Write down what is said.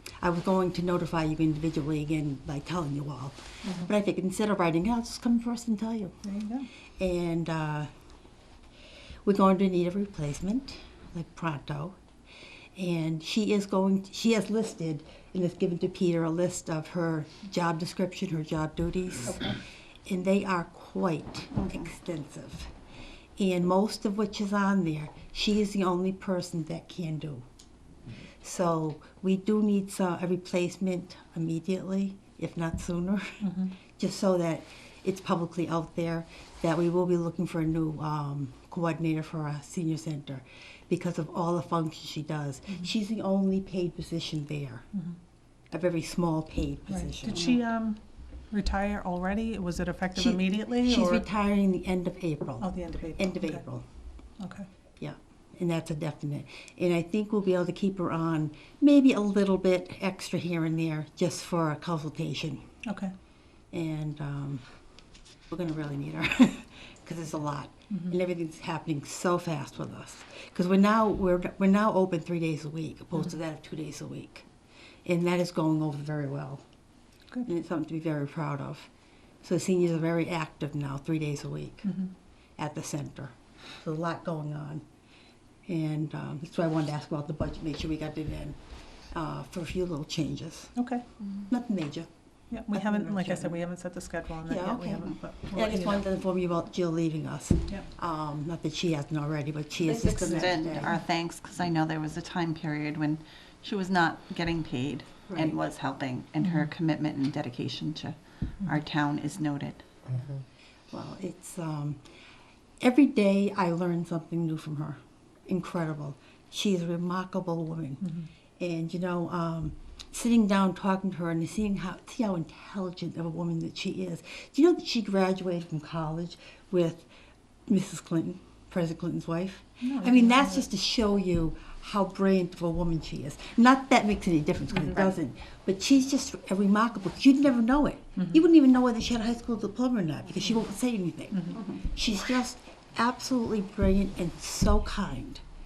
I was going to notify you individually again by telling you all, but I think instead of writing, I'll just come first and tell you. there you go. And uh, we're going to need a replacement, like pronto. And she is going. She has listed and has given to Peter a list of her job description, her job duties, and they are quite extensive. And most of which is on there, she is the only person that can do. So we do need so- a replacement immediately, if not sooner, Mm-hmm. just so that it's publicly out there that we will be looking for a new um, coordinator for our senior center because of all the functions she does. Mm-hmm. She's the only paid position there, a very small paid Right. position. Did she, um, retire already? Was it effective She- immediately She's or? retiring the end of April. Oh, the end of April. End of Okay. April. Okay, Yeah, and that's a definite. And I think we'll be able to keep her on maybe a little bit extra here and there just for a consultation. okay, And um, we're going to really need her because it's a lot. And everything's happening so fast with us. Because we're now, we're, we're now open three days a week opposed to that of two days a week. And that is going over very well. Good. And it's something to be very proud of. So the seniors are very active now, three days a week Mm-hmm. at the center. So a lot going on. And um, that's why I wanted to ask about the budget, make sure we got it in uh, for a few little changes. okay. Nothing major. Yeah, we I haven't, think like I that's said, it. we haven't set the schedule on that Yeah, yet, we okay. haven't, but. we'll Yeah, I let just you know. wanted to inform you about Jill leaving us. Yep. Um, not that she hasn't already, but she is Please just gonna. extend our thanks, because I know there was a time period when she was not getting paid Right. and was helping, and her commitment and dedication to our town is noted. Well, it's, um, every day I learn something new from her. Incredible. She's a remarkable woman. Mm-hmm. And, you know, um, sitting down talking to her and seeing how, see how intelligent of a woman that she is. Do you know that she graduated from college with Mrs. Clinton, President Clinton's wife? I mean, that's just to show you how brilliant of a woman she is. Not that makes any difference because it doesn't, but she's just a remarkable. You'd never know it. You wouldn't even know whether she had a high school diploma or not because she won't say anything. She's just absolutely brilliant and so kind,